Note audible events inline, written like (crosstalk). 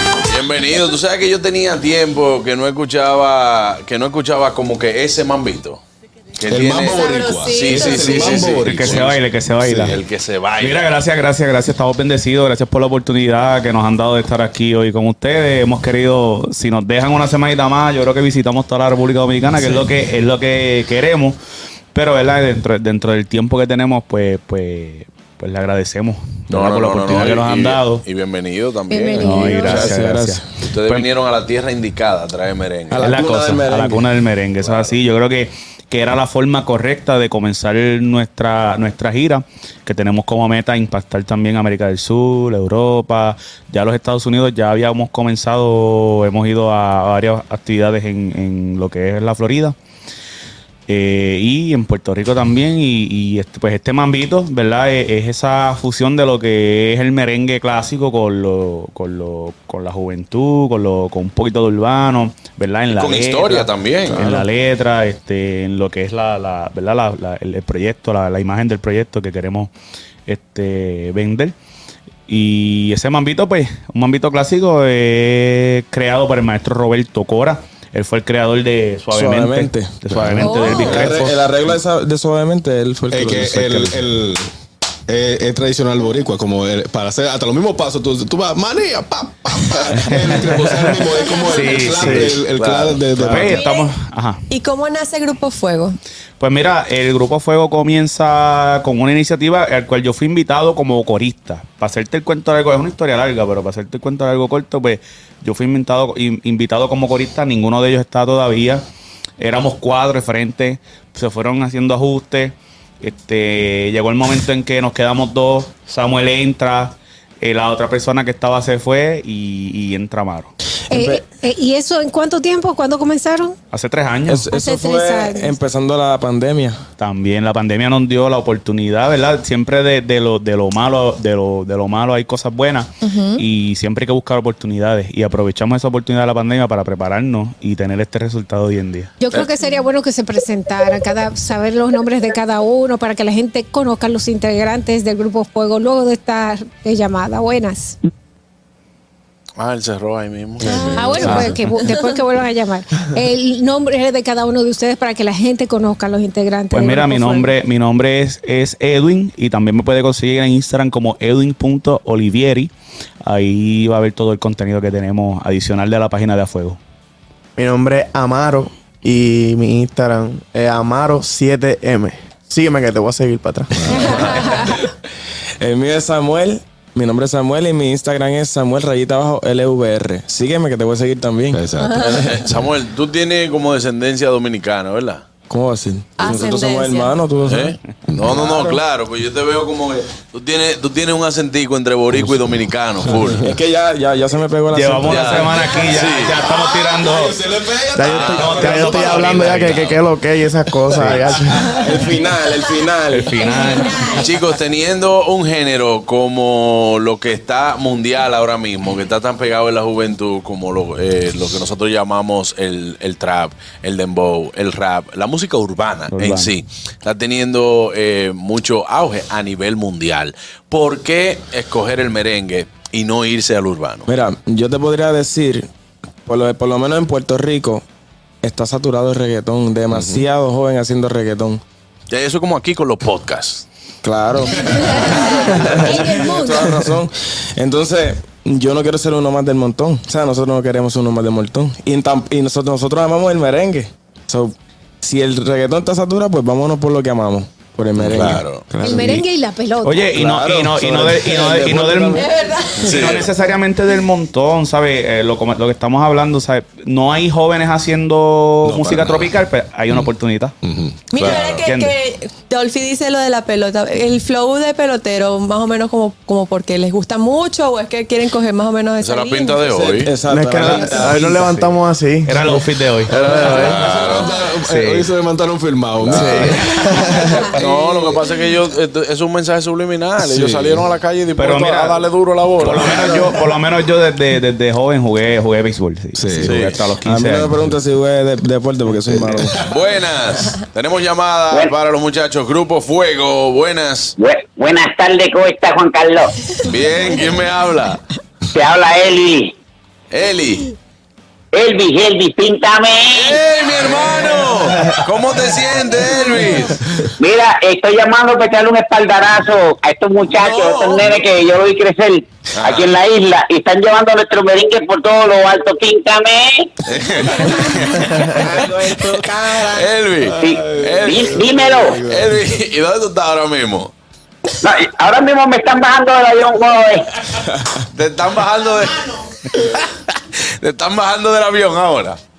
Bienvenidos. Tú sabes que yo tenía tiempo que no escuchaba, que no escuchaba como que ese mambito. Que El tiene- mambo boricua. Sí, sí, sí, El sí, mambo sí. boricua. El que se baile, que se baila. El que se baila. Mira, gracias, gracias, gracias. Estamos bendecidos. Gracias por la oportunidad que nos han dado de estar aquí hoy con ustedes. Hemos querido, si nos dejan una semanita más, yo creo que visitamos toda la República Dominicana, que es lo que es lo que queremos. Pero, ¿verdad? Dentro, dentro del tiempo que tenemos, pues, pues, pues le agradecemos No, no, ¿verdad? por la no, no, oportunidad no, que y- nos han y- dado. Y bienvenido también. Bienvenido. No, y gracias, Gracias, gracias. Ustedes Pues- vinieron a la tierra indicada a traer merengue. A es la cuna cosa, del merengue. a la cuna del merengue. Eso es así. Yo creo que, que era la forma correcta de comenzar nuestra, nuestra gira, que tenemos como meta impactar también América del Sur, Europa, ya los Estados Unidos, ya habíamos comenzado, hemos ido a varias actividades en, en lo que es la Florida. Eh, y en Puerto Rico también. Y, y este, pues este mambito, ¿verdad? Es, es esa fusión de lo que es el merengue clásico con lo, con lo, con la juventud, con lo, con un poquito de urbano, ¿verdad? En la con historia también, En claro. la letra, este, en lo que es la, la- ¿verdad? La- la- el, el proyecto, la, la imagen del proyecto que queremos este, vender. Y ese mambito, pues, un mambito clásico eh, creado por el maestro Roberto Cora. Él fue el creador de Suavemente. Suavemente. De Suavemente, de Elvis Oh. El, Crespo. arre- el arreglo de, esa- de suavemente él fue el que, Es lo que hizo, el, el que- el- es, es tradicional boricua, como el- para hacer hasta los mismos pasos. Tú, tú vas, manía, pa, pa, pa. El crepuscano mismo es como el, el Sí, clap, sí. el, el clap Claro, de, de- Pues, Miren, estamos, ajá. ¿Y cómo nace Grupo Fuego? Pues mira, el Grupo Fuego comienza con una iniciativa al cual yo fui invitado como corista. Para hacerte el cuento largo, es una historia larga, pero para hacerte el cuento largo corto, pues yo fui invitado, in- invitado como corista, ninguno de ellos está todavía. Éramos cuatro de frente, se fueron haciendo ajustes. Este, llegó el momento en que nos quedamos dos, Samuel entra, eh, la otra persona que estaba se fue y, y entra Maro. Eh, eh, ¿Y eso en cuánto tiempo? ¿Cuándo comenzaron? Hace tres años. Es- eso Hace fue tres años. empezando la pandemia. También la pandemia nos dio la oportunidad, ¿verdad? Siempre de, de lo, de lo malo, de lo, de lo malo hay cosas buenas y siempre hay que buscar oportunidades. Y aprovechamos esa oportunidad de la pandemia para prepararnos y tener este resultado hoy en día. Yo creo que sería bueno que se presentaran, cada, saber los nombres de cada uno para que la gente conozca los integrantes del grupo Fuego luego de esta eh, llamada. Buenas. Ah, él cerró ahí mismo. Ah, bueno, Ah. pues que (laughs) vu- después que vuelvan a llamar. El nombre de cada uno de ustedes para que la gente conozca los integrantes. Pues del mira, Grupo mi Fuego. nombre, mi nombre es, es Edwin y también me puede conseguir en Instagram como edwin.olivieri. Ahí va a ver todo el contenido que tenemos adicional de la página de A Fuego. Mi nombre es Amaro y mi Instagram es Amaro7M. Sígueme que te voy a seguir para atrás. El mío es Samuel. Mi nombre es Samuel y mi Instagram es Samuel rayita abajo LVR. Sígueme que te voy a seguir también. Exacto. (laughs) Samuel, tú tienes como descendencia dominicana, ¿verdad? ¿Cómo va a ser? Nosotros somos Ascendencia. hermanos, tú lo sabes. ¿Eh? No, no, no, claro, pues yo te veo como que tú tienes, tú tienes un acentico entre borico y dominicano, full. Es que ya, ya, ya se me pegó la Llevamos Ya. una semana aquí, ya, Sí. ya estamos tirando. Se le pega. Ya yo estoy, no, te ya yo ando estoy para hablando ya ahorita, que, que, que lo que y esas cosas. ya. (laughs) El final, el final. El Final. Chicos, teniendo un género como lo que está mundial ahora mismo, que está tan pegado en la juventud, como lo, eh, lo que nosotros llamamos el, el trap, el dembow, el rap, la música urbana en Urbana. sí, está teniendo eh, mucho auge a nivel mundial. ¿Por qué escoger el merengue y no irse al urbano? Mira, yo te podría decir, por lo, por lo menos en Puerto Rico, está saturado el reggaetón. Demasiado joven haciendo reggaetón. Eso como aquí con los podcasts. Claro. (laughs) En el mundo. Tienes toda la razón. Entonces, yo no quiero ser uno más del montón. O sea, nosotros no queremos ser uno más del montón. Y, en tam- y nosotros, nosotros amamos el merengue. So, si el reggaetón está saturado, pues vámonos por lo que amamos. Por el merengue. Claro. El merengue y la pelota. Oye, y no, y no, y no, de- y no de- y no del, y no necesariamente del montón, ¿sabes? Eh, lo, como- lo que estamos hablando, ¿sabes? No hay jóvenes haciendo No, música para tropical, pero hay una oportunidad. Mira, Claro. ahora que, que Dolphy dice lo de la pelota, el flow de pelotero, más o menos como, como porque les gusta mucho o es que quieren coger más o menos Esa esa es la línea. pinta de hoy. Exacto. No es que no- a ver, nos levantamos así. Era el outfit de hoy. Pero, eh, Claro. Sí. eh, hoy se levantaron firmados. No, lo que pasa es que ellos, esto- es un mensaje subliminal. Ellos Sí. salieron a la calle dispuestos mira, a darle duro a la bola. Por lo menos yo, por lo menos yo desde, desde joven jugué, jugué béisbol. Sí, Sí. Sí, jugué hasta los A mí 15 no me años. preguntas si jugué de- deporte porque soy malo. (laughs) Buenas. Tenemos llamada para los muchachos. Grupo Fuego. Buenas. Bu- buenas tardes, ¿cómo está Juan Carlos? Bien, ¿quién me habla? Te habla Elvis. Eli. Elvis, Elvis, píntame. ¡Ey, mi hermano! ¿Cómo te sientes, Elvis? (laughs) Mira, estoy llamando para echarle un espaldarazo a estos muchachos, No. a estos nenes que yo lo vi crecer aquí en la isla y están llevando nuestro merengue por todo lo alto. Píntame. Elvis. Sí. Di- Elvis. dímelo. Elvis, ¿y dónde tú estás ahora mismo? No, y ahora mismo me están bajando del avión. joder. Te están bajando de. (laughs) Te están bajando del avión ahora.